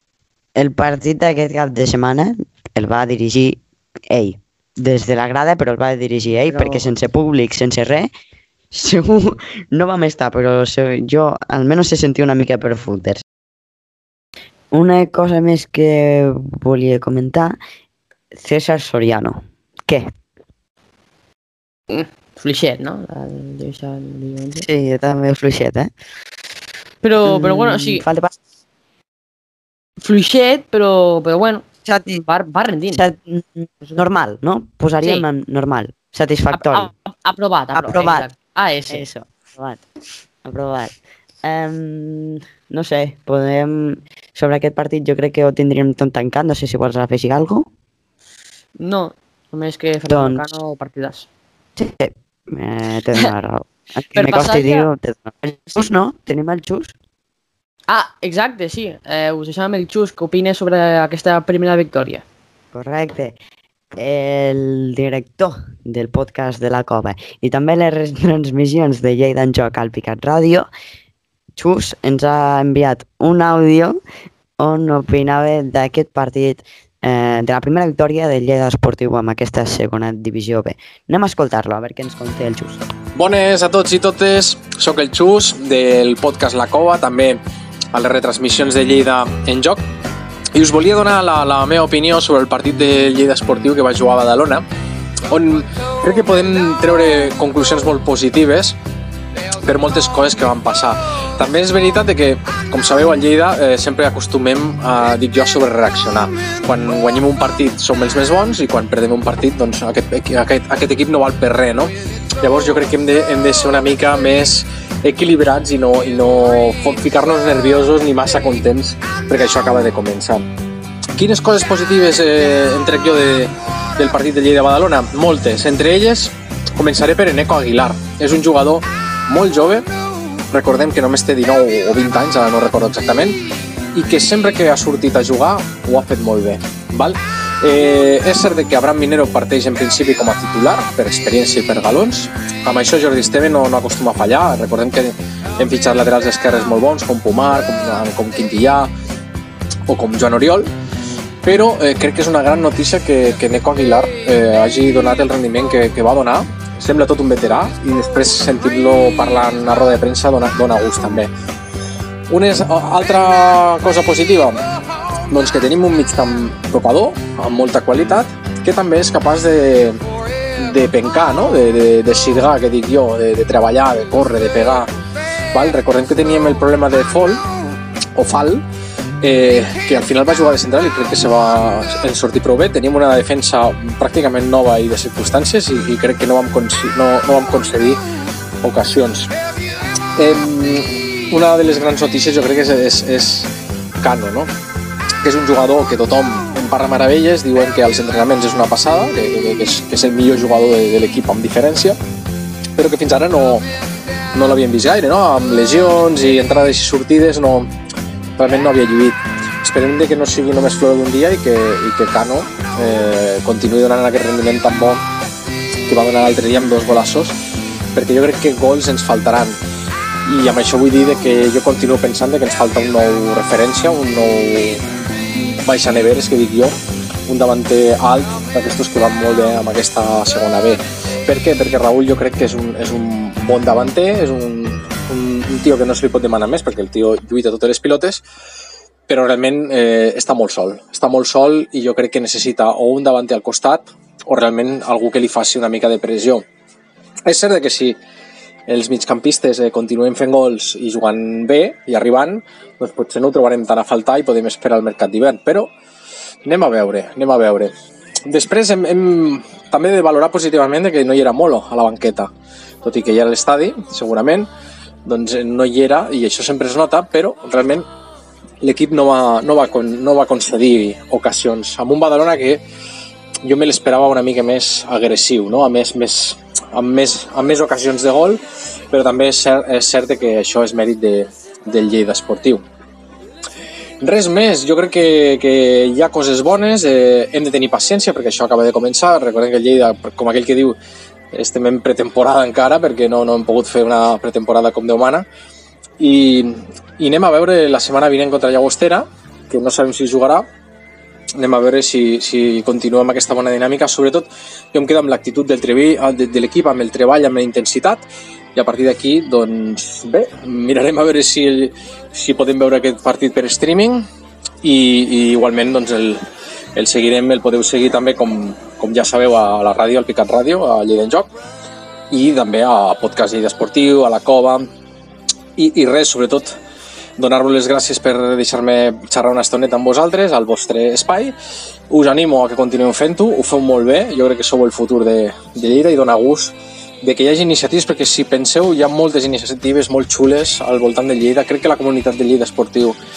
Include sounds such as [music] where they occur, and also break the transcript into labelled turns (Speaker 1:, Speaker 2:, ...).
Speaker 1: el partit d'aquest cap de setmana el va dirigir ell. Des de la grada, però el va dirigir ell,
Speaker 2: Però-
Speaker 1: perquè sense públic, sense res, [laughs] segur no vam estar, però jo almenys se sentia una mica per footers. Una cosa més que volia comentar, César Soriano. Què?
Speaker 2: Fluixet, no? El.
Speaker 1: Sí, també fluixet, eh?
Speaker 2: Però, però bueno, o sigui,
Speaker 1: Falta pas...
Speaker 2: fluixet, però, però bueno,
Speaker 1: Sati...
Speaker 2: va, va rendint.
Speaker 1: Sat... Normal, no? Posaríem
Speaker 2: Sí.
Speaker 1: en normal. Satisfactori.
Speaker 2: A- a- Aprovat, aprovat.
Speaker 1: Aprovat.
Speaker 2: exacte. Ah, és.
Speaker 1: Eso, aprovat. Aprovat. Um, no sé, podem... Sobre aquest partit jo crec que ho tindríem tot tancat, no sé si vols afegir alguna cosa.
Speaker 2: No, només que Fernando
Speaker 1: Doncs-
Speaker 2: Cano partidàs.
Speaker 1: Sí, eh, dono la raó. [laughs] Aquí
Speaker 2: Per
Speaker 1: me costa
Speaker 2: ja-
Speaker 1: dir-ho, dono. El xus, no? Tenim el xus?
Speaker 2: Ah, exacte, sí. Eh, us deixàvem el Xus que opina sobre aquesta primera victòria.
Speaker 1: Correcte. El director del podcast de la Cova i també les [laughs] retransmissions de Lleida en Joc al Picat Ràdio, Xus ens ha enviat un àudio on opinava d'aquest partit eh, de la primera victòria del Lleida Esportiu amb aquesta segona divisió B. Anem a escoltar-lo, a veure què ens conta el Xus.
Speaker 3: Bones a tots i totes, sóc el Xus del podcast La Cova, també a les retransmissions de Lleida en joc i us volia donar la, la meva opinió sobre el partit de Lleida Esportiu que va jugar a Badalona on crec que podem treure conclusions molt positives per moltes coses que van passar. També és veritat que, com sabeu, a Lleida eh, sempre acostumem a, dic jo, a sobrereaccionar. Quan guanyem un partit som els més bons i quan perdem un partit, doncs aquest, aquest, aquest equip no val per res, no? Llavors jo crec que hem de, hem de ser una mica més equilibrats i no, i no ficar-nos nerviosos ni massa contents perquè això acaba de començar. Quines coses positives eh, en trec jo de, del partit de Lleida-Badalona? Moltes. Entre elles, començaré per Eneco Aguilar. És un jugador molt jove, recordem que només té 19 o 20 anys, ara no recordo exactament, i que sempre que ha sortit a jugar ho ha fet molt bé. Val? Eh, és cert que Abraham Minero parteix en principi com a titular, per experiència i per galons. Amb això Jordi Esteve no, no acostuma a fallar. Recordem que hem fitxat laterals esquerres molt bons, com Pomar, com, com Quintillà o com Joan Oriol, però eh, crec que és una gran notícia que, que Neco Aguilar eh, hagi donat el rendiment que, que va donar sembla tot un veterà i després sentir-lo parlant a roda de premsa dona, dona gust també. Una és, altra cosa positiva, doncs que tenim un mig camp tocador, amb molta qualitat, que també és capaç de, de pencar, no? de, de, de xirgar, que dic jo, de, de treballar, de córrer, de pegar. Val? Recordem que teníem el problema de Fol, o Fal, eh, que al final va jugar de central i crec que se va en sortir prou bé. Teníem una defensa pràcticament nova i de circumstàncies i, i crec que no vam, no, no vam concedir ocasions. Eh, una de les grans notícies jo crec que és, és, és Cano, no? que és un jugador que tothom en parla meravelles, diuen que als entrenaments és una passada, que, que, que, és, que és el millor jugador de, de l'equip amb diferència, però que fins ara no, no l'havíem vist gaire, no? amb lesions i entrades i sortides no, realment no havia lluït. Esperem que no sigui només flor d'un dia i que, i que Cano eh, continuï donant aquest rendiment tan bo que va donar l'altre dia amb dos golassos, perquè jo crec que gols ens faltaran. I amb això vull dir que jo continuo pensant que ens falta un nou referència, un nou baixa neveres, que dic jo, un davanter alt d'aquestos que van molt bé amb aquesta segona B. Per què? Perquè Raúl jo crec que és un, és un bon davanter, és un, un, tio que no se li pot demanar més perquè el tio lluita totes les pilotes, però realment eh, està molt sol. Està molt sol i jo crec que necessita o un davanter al costat o realment algú que li faci una mica de pressió. És cert que si els migcampistes eh, continuen fent gols i jugant bé i arribant, doncs potser no ho trobarem tan a faltar i podem esperar el mercat d'hivern, però anem a veure, anem a veure. Després hem, hem també de valorar positivament que no hi era Molo a la banqueta, tot i que hi era l'estadi, segurament, doncs eh, no hi era i això sempre es nota, però realment l'equip no, va, no, va, no va concedir ocasions amb un Badalona que jo me l'esperava una mica més agressiu, no? a més, més, amb, més, amb més ocasions de gol, però també és cert, és cert que això és mèrit de, del Lleida Esportiu. Res més, jo crec que, que hi ha coses bones, eh, hem de tenir paciència perquè això acaba de començar, recordem que el Lleida, com aquell que diu, estem en pretemporada encara perquè no, no hem pogut fer una pretemporada com Déu mana. I, i anem a veure la setmana vinent contra Llagostera, que no sabem si jugarà, anem a veure si, si continua amb aquesta bona dinàmica. Sobretot, jo em quedo amb l'actitud del trebi- ah, de, de l'equip, amb el treball, amb la intensitat, i a partir d'aquí, doncs, bé, mirarem a veure si, si podem veure aquest partit per streaming. I, i igualment doncs, el, el seguirem, el podeu seguir també, com, com ja sabeu, a la ràdio, al Picat Ràdio, a Lleida en Joc, i també a Podcast Lleida Esportiu, a la Cova, i, i res, sobretot, donar-vos les gràcies per deixar-me xerrar una estoneta amb vosaltres, al vostre espai. Us animo a que continueu fent-ho, ho feu molt bé, jo crec que sou el futur de, de Lleida i dona gust de que hi hagi iniciatives, perquè si penseu, hi ha moltes iniciatives molt xules al voltant de Lleida. Crec que la comunitat de Lleida Esportiu